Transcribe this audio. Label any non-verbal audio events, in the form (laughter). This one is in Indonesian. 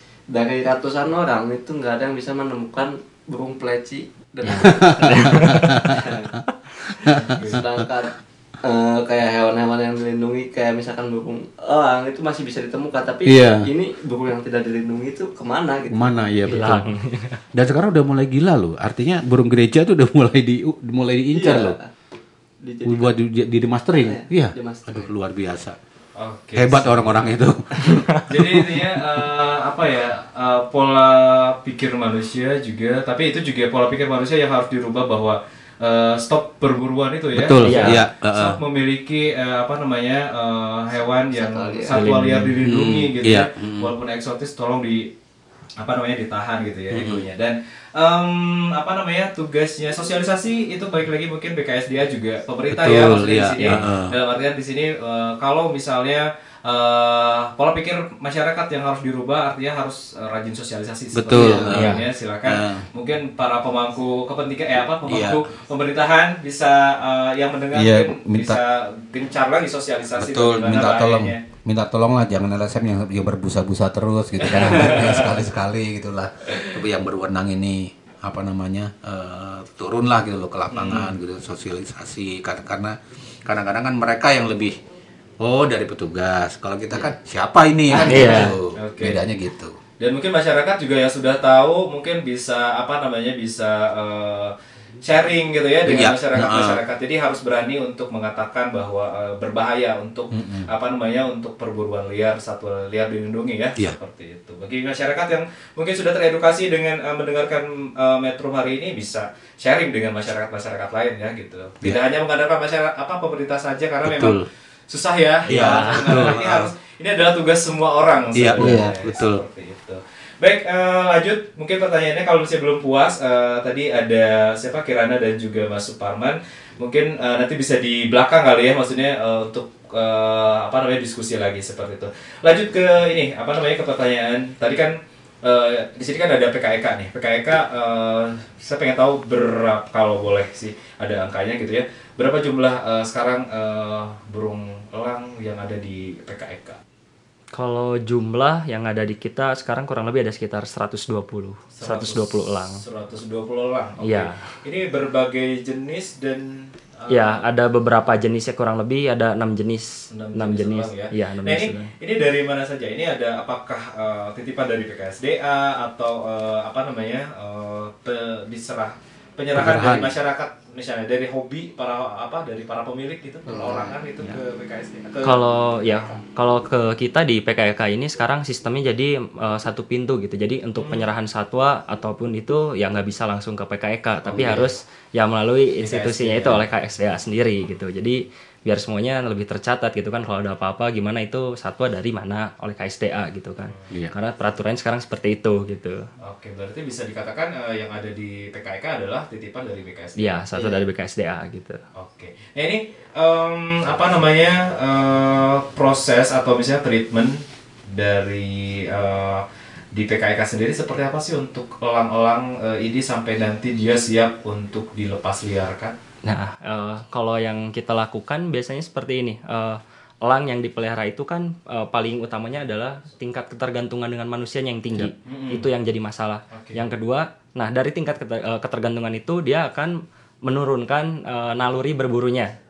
Dari ratusan orang itu nggak ada yang bisa menemukan burung pleci dan (laughs) sedangkan eh, kayak hewan-hewan yang dilindungi kayak misalkan burung elang itu masih bisa ditemukan tapi Iya. ini burung yang tidak dilindungi itu ke mana gitu mana ya betul Hilang. dan sekarang udah mulai gila loh artinya burung gereja tuh udah (laughs) mulai di mulai diincar Iya. loh Dijadikan- buat di, di, di mastering iya di mastering. aduh luar biasa Oke. hebat orang-orang itu (laughs) Jadi intinya eh, apa ya eh, pola pikir manusia juga, tapi itu juga pola pikir manusia yang harus dirubah bahwa eh, stop perburuan itu ya. betul Iya. iya Stop memiliki eh, apa namanya eh, hewan yang Satwa liar. satwa liar dilindungi gitu iya. ya, walaupun eksotis tolong di apa namanya ditahan gitu ya egonya dan em, apa namanya tugasnya sosialisasi itu balik lagi mungkin BKSDA juga pemerintah ya Betul, maksudnya iya, di sini iya, heeh. dalam artian di sini eh, kalau misalnya eh, pola pikir masyarakat yang harus dirubah artinya harus eh, rajin sosialisasi seperti Betul, itu. iya. ya silakan Iya. mungkin para pemangku kepentingan eh apa pemangku pemerintahan bisa eh, yang mendengar Iya, minta- bisa gencar lagi sosialisasi betul minta tolong bahayanya. minta tolong lah jangan LSM yang, yang berbusa-busa terus gitu kan (laughs) sekali-sekali gitulah tapi yang berwenang ini apa namanya eh, turun lah gitu loh ke lapangan gitu sosialisasi karena karena kadang-kadang kan mereka yang lebih oh dari petugas kalau kita kan siapa ini kan Iya. gitu Oke. bedanya gitu Dan mungkin masyarakat juga yang sudah tahu mungkin bisa apa namanya bisa eh, sharing gitu ya dengan Iya, masyarakat masyarakat. Jadi harus berani untuk mengatakan bahwa eh, berbahaya untuk apa namanya untuk perburuan liar satwa liar dilindungi ya Iya. seperti itu. Bagi masyarakat yang mungkin sudah teredukasi dengan eh, mendengarkan eh, Metro hari ini bisa sharing dengan masyarakat masyarakat lain ya gitu. Tidak hanya mengandalkan masyarakat apa pemerintah saja karena Iya. Betul. memang susah ya. Iya, Ya, sebenarnya ini harus ini adalah tugas semua orang. Iya, iya, betul. Seperti itu. Baik, eh, lanjut. Mungkin pertanyaannya kalau masih belum puas, eh, tadi ada siapa Kirana dan juga Mas Suparman. Mungkin eh, nanti bisa di belakang kali ya, maksudnya eh, untuk eh, apa namanya diskusi lagi seperti itu. Lanjut ke ini, apa namanya ke pertanyaan. Tadi kan eh, di sini kan ada PKEK nih. PKEK, eh, saya pengen tahu berapa kalau boleh sih ada angkanya gitu ya. Berapa jumlah eh, sekarang eh, burung elang yang ada di PKEK? Kalau jumlah yang ada di kita sekarang kurang lebih ada sekitar 120. 120 elang. 120 elang. Oke. Iya. Ini berbagai jenis dan uh, Ya, ada beberapa jenisnya kurang lebih ada enam jenis. enam enam jenis. elang ya. Iya, enam nah, jenis. ini, ini dari mana saja? Ini ada apakah uh, titipan dari PKSDA atau uh, apa namanya? uh, pe- diserah penyerahan Penyerahan. dari masyarakat misalnya dari hobi para apa dari para pemilik gitu perorangan itu ke PKSDA. Ke, Kalau ya, kalau ke kita di PKK ini sekarang sistemnya jadi eh, satu pintu gitu. Jadi untuk Hmm. penyerahan satwa ataupun itu ya nggak bisa langsung ke PKK, tapi harus ya melalui institusinya itu oleh KSDA sendiri gitu. Jadi biar semuanya lebih tercatat gitu kan kalau ada apa-apa gimana itu satwa dari mana oleh KSDA gitu kan. Iya. Karena peraturannya sekarang seperti itu gitu. Oke, berarti bisa dikatakan uh, yang ada di PKK adalah titipan dari PKSDA. Iya, satu dari BKSDA gitu. Oke. Nah ini em, apa namanya eh, proses atau misalnya treatment dari eh, di PKK sendiri seperti apa sih untuk elang-elang eh, ini sampai nanti dia siap untuk dilepas liarkan? Nah, eh, kalau yang kita lakukan biasanya seperti ini. Eh, elang yang dipelihara itu kan eh, paling utamanya adalah tingkat ketergantungan dengan manusianya yang tinggi. Itu yang jadi masalah. Oke. Yang kedua, nah dari tingkat keter- ketergantungan itu dia akan menurunkan eh, naluri berburunya.